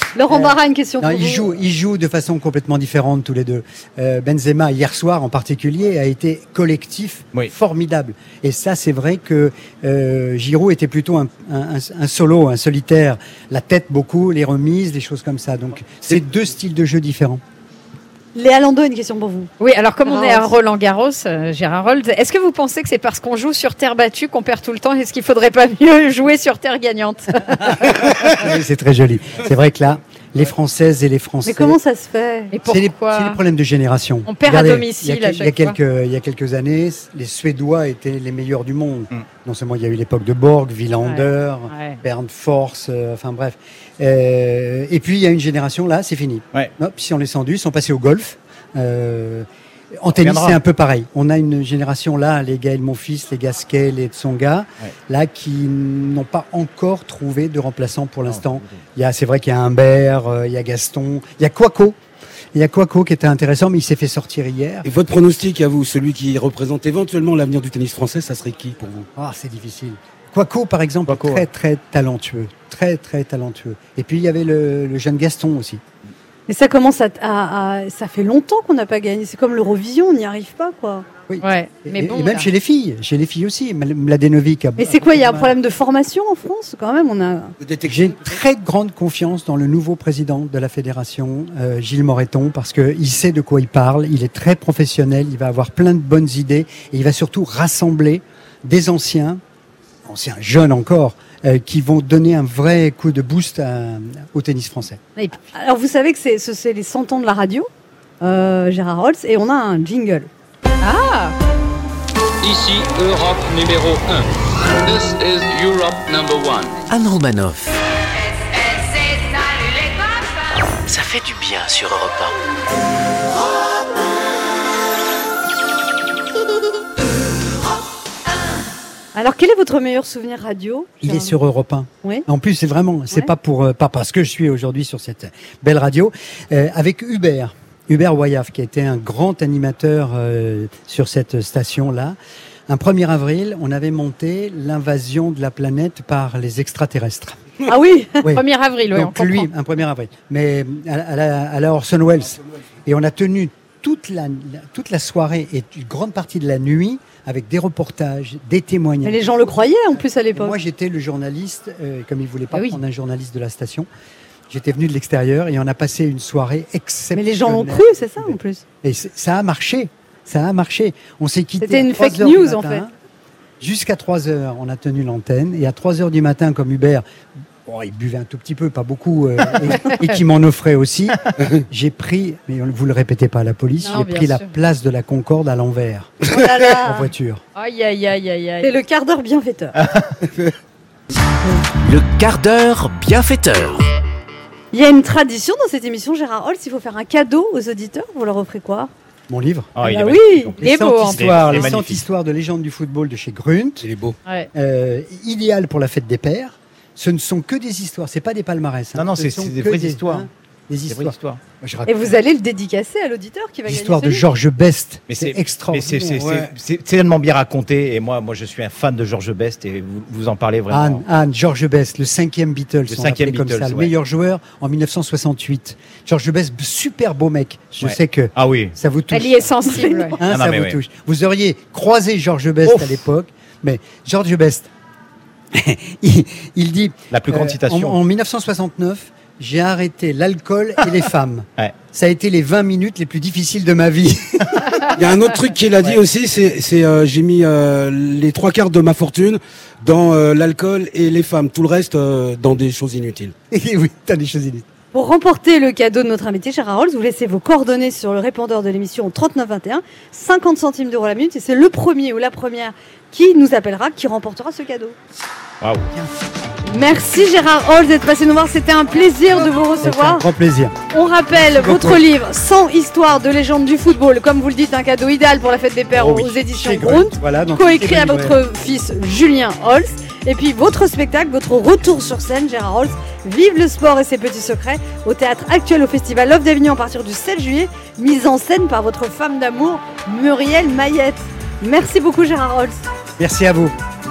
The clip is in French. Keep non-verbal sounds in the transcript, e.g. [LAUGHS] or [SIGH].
Laurent Barra, une question Non, pour ils vous. jouent, ils jouent de façon complètement différente tous les deux. Euh, Benzema hier soir en particulier a été collectif, formidable. Et ça, c'est vrai que euh, Giroud était plutôt un, un- un- un solo, un solitaire, la tête beaucoup, les remises, des choses comme ça. Donc c'est deux styles de jeu différents. Léa Lando, une question pour vous. Oui, alors comme on est à Roland. Roland Garros, euh, Gérard Rold, est-ce que vous pensez que c'est parce qu'on joue sur terre battue qu'on perd tout le temps Est-ce qu'il faudrait pas mieux jouer sur terre gagnante [LAUGHS] Ah Oui, c'est très joli. C'est vrai que là, les Françaises et les Français. Mais comment ça se fait Et C'est les, pourquoi c'est les problèmes de génération. On perd à Regardez, domicile il y a, à quel- il y a chaque quelques, Il y a quelques années, les Suédois étaient les meilleurs du monde. Non seulement il y a eu l'époque de Borg, Villander, Ouais, ouais. Bernd Force, euh, enfin bref. Euh, et puis il y a une génération, là, c'est fini. Hop, si on les sendus, ils sont passés au golf. Euh, en tennis, reviendra. c'est un peu pareil. On a une génération là, les Gaël Monfils, les Gasquet, les Tsonga, Ouais. là, qui n'ont pas encore trouvé de remplaçant pour l'instant. Il y a, c'est vrai qu'il y a Humbert, euh, il y a Gaston, il y a Quaco. Il y a Quaco qui était intéressant, mais il s'est fait sortir hier. Et votre pronostic à vous, celui qui représente éventuellement l'avenir du tennis français, ça serait qui pour vous Ah, c'est difficile. Quaco, par exemple, est très, très talentueux. Très, très talentueux. Et puis, il y avait le, le jeune Gaston aussi. Mais ça commence à, à- à- ça fait longtemps qu'on n'a pas gagné. C'est comme l'Eurovision, on n'y arrive pas, quoi. Oui. Ouais, et, et même chez les Bah, filles. Chez les filles aussi. Ml- Mladenovic a Mais c'est quoi Il y a un problème de formation en France, quand même. On a. J'ai une très grande confiance dans le nouveau président de la fédération, euh, Gilles Moreton, parce qu'il sait de quoi il parle, il est très professionnel, il va avoir plein de bonnes idées et il va surtout rassembler des anciens, anciens jeunes encore, euh, qui vont donner un vrai coup de boost à- au tennis français. Et- Alors vous savez que c'est ce- c'est les 100 ans de la radio, euh, Gérard Rolls, et on a un jingle. Ah Ici Europe numéro 1. This is Europe number 1. Anne Romanoff. Ça fait du bien sur Europe 1. Alors, quel est votre meilleur souvenir radio Il est sur Europe 1. Oui. En plus, c'est vraiment, c'est pas pour euh, pas parce que je suis aujourd'hui sur cette belle radio euh, avec Hubert. Hubert Wayaf, qui était un grand animateur euh, sur cette station-là. Un 1er avril, on avait monté l'invasion de la planète par les [LAUGHS] extraterrestres. Ah oui, Oui. 1er avril, ouais, Donc on lui, comprend. un 1er avril. Mais à, à la, à la Orson Welles. Et on a tenu toute la, la- toute la soirée et une grande partie de la nuit avec des reportages, des témoignages. Mais les gens le croyaient en plus à l'époque. Ah Moi j'étais le journaliste, euh, comme ils voulaient pas prendre un journaliste de la station. J'étais venu de l'extérieur et on a passé une soirée Mais exceptionnelle. les gens l'ont cru, c'est ça en plus. Et c- ça a marché. Ça a marché. On s'est quitté. C'était à une 3 fake heures du news, en matin. Jusqu'à 3 heures, on a tenu l'antenne. Et à 3 heures du matin, comme Hubert, bon, il buvait un tout petit peu, pas beaucoup, euh, [LAUGHS] et, et qui m'en offrait aussi, j'ai pris, mais on- vous le répétez pas à la police, Non, j'ai bien pris la sûr. place de la Concorde à l'envers. Oh là là. En voiture. Aïe, aïe, aïe, aïe, aïe. C'est le quart d'heure bienfaiteur. Le quart d'heure bienfaiteur. Il y a une tradition dans cette émission, Gérard Holtz, il faut faire un cadeau aux auditeurs. Vous leur offrez quoi Mon livre Ah, Ah il est bah magnifique, oui, en plus. il est Les beau, 100 en plus. Il histoires, est les 100 magnifique. histoires de légende du football de chez Grunt. Il est beau. Ouais. Euh, idéal pour la fête des pères. Ce ne sont que des histoires, c'est pas des palmarès. hein. Non, non, Ce c'est- sont c'est des que vraies histoires. hein, des Des vraies histoires. histoires. Moi, je Et raconte vous allez le dédicacer à l'auditeur qui va gagner. L'histoire ce de livre. Georges Best. Mais C'est c'est mais extraordinaire. c'est- c'est- Ouais. c'est- c'est tellement bien raconté. Et moi, moi, je suis un fan de George Best et vous, vous en parlez vraiment. Anne, Anne, George Best, le cinquième Beatles, Le on cinquième l'appelait comme Beatles, ça, le ouais. meilleur joueur en 1968. George Best, super beau mec. Je Ouais. sais que ah oui. ça vous touche. Elle y est sensible. ouais. Hein, Ah non, ça mais vous oui. touche. Vous auriez croisé Georges Best à l'époque, mais Georges Best, [LAUGHS] il, il dit. euh, La plus grande citation. En, en 1969, j'ai arrêté l'alcool et [LAUGHS] les femmes. Ouais. Ça a été les 20 minutes les plus difficiles de ma vie. Il y a un autre truc qu'il a dit aussi, c'est c'est, euh, j'ai mis euh, les trois quarts de ma fortune dans euh, l'alcool et les femmes, tout le reste euh, dans des choses inutiles. Et [LAUGHS] oui, t'as des choses inutiles. Pour remporter le cadeau de notre invité, Gérard Holtz, vous laissez vos coordonnées sur le répondeur de l'émission au 3921, 50 centimes d'euros la minute, et c'est le premier ou la première qui nous appellera, qui remportera ce cadeau. Waouh. Merci Gérard Holtz d'être passé nous voir, c'était un plaisir de vous [LAUGHS] C'est un recevoir. grand plaisir. On rappelle Merci beaucoup. votre livre 100 histoires de légendes du football, comme vous le dites, un cadeau idéal pour la fête des pères Oh aux oui, éditions chez Grunt, Grunt, voilà, dans toutes coécrit les à librairies. votre fils Julien Holz. Et puis votre spectacle, votre retour sur scène, Gérard Holz, Vive le sport et ses petits secrets, au théâtre actuel au Festival Love d'Avignon à partir du 7 juillet, mise en scène par votre femme d'amour, Muriel Mayette. Merci beaucoup Gérard Holz. Merci à vous.